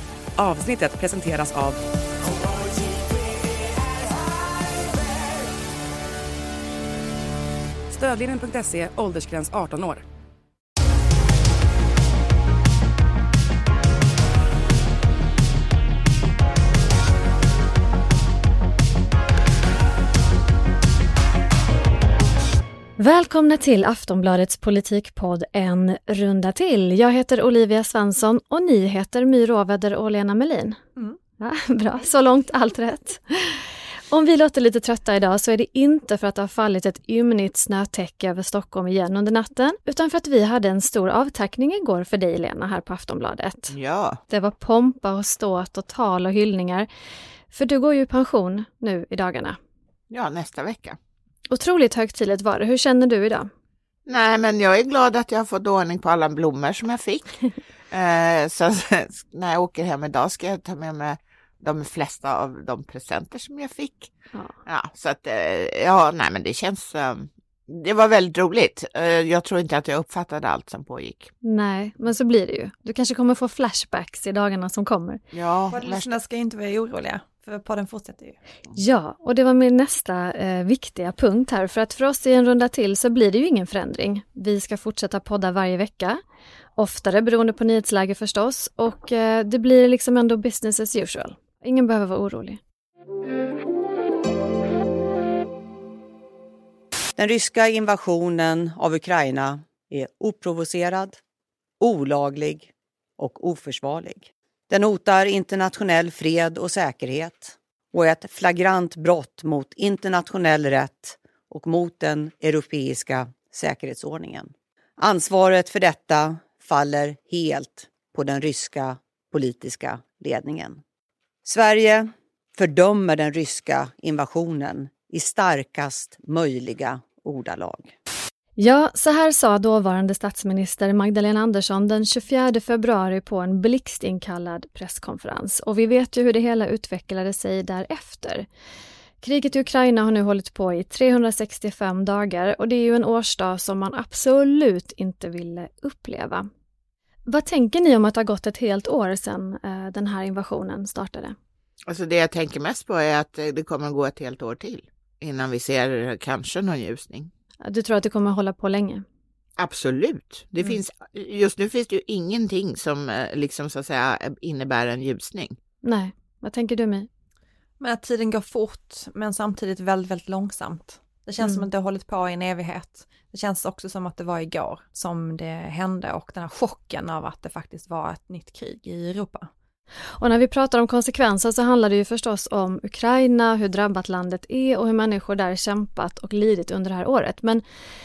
Avsnittet presenteras av Stödlinjen.se, åldersgräns 18 år. Välkomna till Aftonbladets politikpodd En runda till. Jag heter Olivia Svensson och ni heter My Råväder och Lena Melin. Mm. Ja, bra, så långt allt rätt. Om vi låter lite trötta idag så är det inte för att det har fallit ett ymnigt snötäcke över Stockholm igen under natten, utan för att vi hade en stor avtackning igår för dig Lena här på Aftonbladet. Ja. Det var pompa och ståt och tal och hyllningar. För du går ju i pension nu i dagarna. Ja, nästa vecka. Otroligt högtidligt var det. Hur känner du idag? Nej, men jag är glad att jag har fått ordning på alla blommor som jag fick. eh, så när jag åker hem idag ska jag ta med mig de flesta av de presenter som jag fick. Ja, ja så att eh, ja, nej, men det känns. Um, det var väldigt roligt. Eh, jag tror inte att jag uppfattade allt som pågick. Nej, men så blir det ju. Du kanske kommer få flashbacks i dagarna som kommer. Ja, lyssnarna ska inte vara oroliga. För podden fortsätter ju. Ja, och det var min nästa eh, viktiga punkt här. För att för oss i en runda till så blir det ju ingen förändring. Vi ska fortsätta podda varje vecka. Oftare beroende på nyhetsläge förstås. Och eh, det blir liksom ändå business as usual. Ingen behöver vara orolig. Den ryska invasionen av Ukraina är oprovocerad, olaglig och oförsvarlig. Den hotar internationell fred och säkerhet och är ett flagrant brott mot internationell rätt och mot den europeiska säkerhetsordningen. Ansvaret för detta faller helt på den ryska politiska ledningen. Sverige fördömer den ryska invasionen i starkast möjliga ordalag. Ja, så här sa dåvarande statsminister Magdalena Andersson den 24 februari på en blixtinkallad presskonferens. Och vi vet ju hur det hela utvecklade sig därefter. Kriget i Ukraina har nu hållit på i 365 dagar och det är ju en årsdag som man absolut inte ville uppleva. Vad tänker ni om att det har gått ett helt år sedan eh, den här invasionen startade? Alltså det jag tänker mest på är att eh, det kommer att gå ett helt år till innan vi ser kanske någon ljusning. Du tror att det kommer att hålla på länge? Absolut. Det mm. finns, just nu finns det ju ingenting som eh, liksom så att säga innebär en ljusning. Nej, vad tänker du mig? Men att tiden går fort men samtidigt väldigt, väldigt långsamt. Det känns mm. som att det har hållit på i en evighet. Det känns också som att det var igår som det hände och den här chocken av att det faktiskt var ett nytt krig i Europa. Och när vi pratar om konsekvenser så handlar det ju förstås om Ukraina, hur drabbat landet är och hur människor där kämpat och lidit under det här året. Men